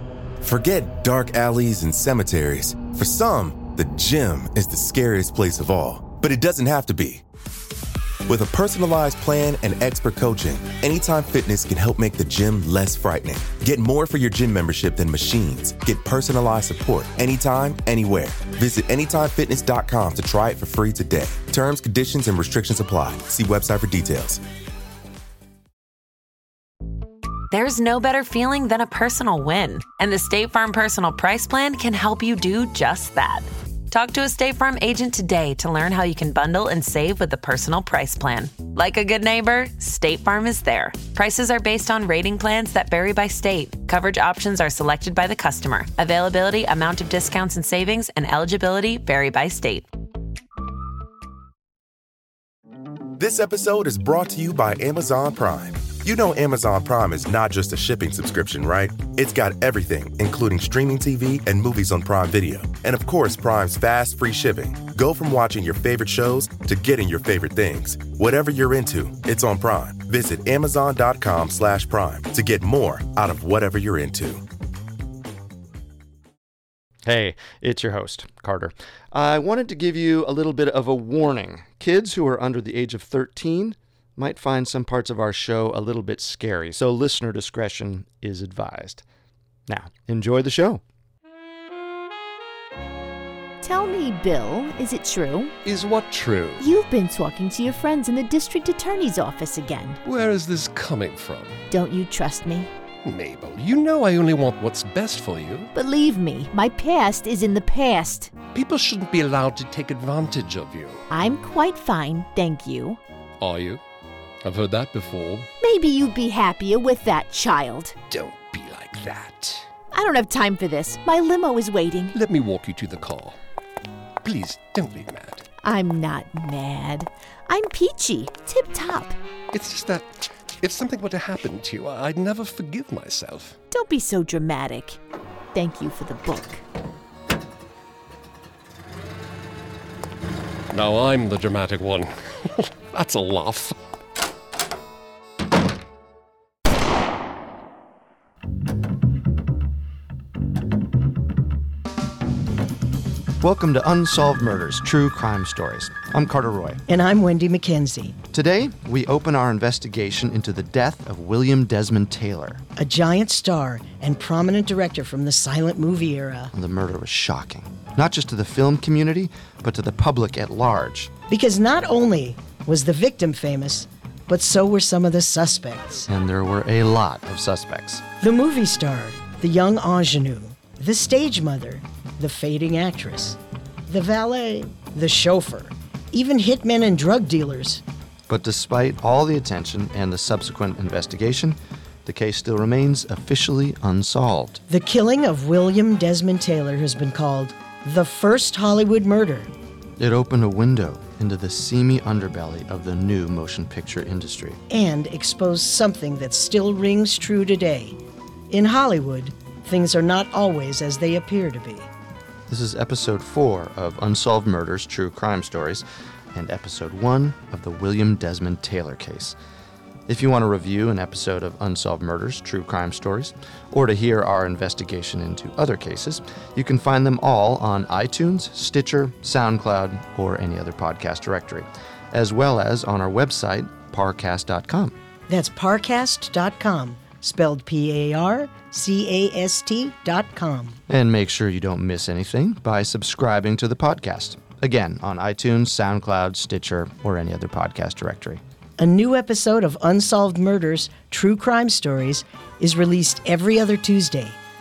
Forget dark alleys and cemeteries. For some, the gym is the scariest place of all, but it doesn't have to be. With a personalized plan and expert coaching, Anytime Fitness can help make the gym less frightening. Get more for your gym membership than machines. Get personalized support anytime, anywhere. Visit AnytimeFitness.com to try it for free today. Terms, conditions, and restrictions apply. See website for details. There's no better feeling than a personal win, and the State Farm Personal Price Plan can help you do just that. Talk to a State Farm agent today to learn how you can bundle and save with the Personal Price Plan. Like a good neighbor, State Farm is there. Prices are based on rating plans that vary by state. Coverage options are selected by the customer. Availability, amount of discounts and savings, and eligibility vary by state. This episode is brought to you by Amazon Prime. You know Amazon Prime is not just a shipping subscription, right? It's got everything, including streaming TV and movies on Prime Video. And of course, Prime's fast, free shipping. Go from watching your favorite shows to getting your favorite things. Whatever you're into, it's on Prime. Visit Amazon.com slash Prime to get more out of whatever you're into. Hey, it's your host, Carter. I wanted to give you a little bit of a warning. Kids who are under the age of 13 might find some parts of our show a little bit scary, so listener discretion is advised. Now, enjoy the show. Tell me, Bill, is it true? Is what true? You've been talking to your friends in the district attorney's office again. Where is this coming from? Don't you trust me? Mabel, you know I only want what's best for you. Believe me, my past is in the past. People shouldn't be allowed to take advantage of you. I'm quite fine, thank you. Are you? I've heard that before. Maybe you'd be happier with that child. Don't be like that. I don't have time for this. My limo is waiting. Let me walk you to the car. Please don't be mad. I'm not mad. I'm peachy, tip top. It's just that if something were to happen to you, I'd never forgive myself. Don't be so dramatic. Thank you for the book. Now I'm the dramatic one. That's a laugh. Welcome to Unsolved Murders True Crime Stories. I'm Carter Roy. And I'm Wendy McKenzie. Today, we open our investigation into the death of William Desmond Taylor. A giant star and prominent director from the silent movie era. The murder was shocking, not just to the film community, but to the public at large. Because not only was the victim famous, but so were some of the suspects. And there were a lot of suspects. The movie star, the young ingenue, the stage mother, the fading actress, the valet, the chauffeur, even hitmen and drug dealers. But despite all the attention and the subsequent investigation, the case still remains officially unsolved. The killing of William Desmond Taylor has been called the first Hollywood murder. It opened a window into the seamy underbelly of the new motion picture industry. and expose something that still rings true today. In Hollywood, things are not always as they appear to be. This is episode 4 of Unsolved Murders True Crime Stories and episode 1 of the William Desmond Taylor case. If you want to review an episode of Unsolved Murders True Crime Stories or to hear our investigation into other cases, you can find them all on iTunes, Stitcher, SoundCloud, or any other podcast directory, as well as on our website parcast.com. That's parcast.com, spelled P A R C A S T.com. And make sure you don't miss anything by subscribing to the podcast. Again, on iTunes, SoundCloud, Stitcher, or any other podcast directory. A new episode of Unsolved Murders True Crime Stories is released every other Tuesday.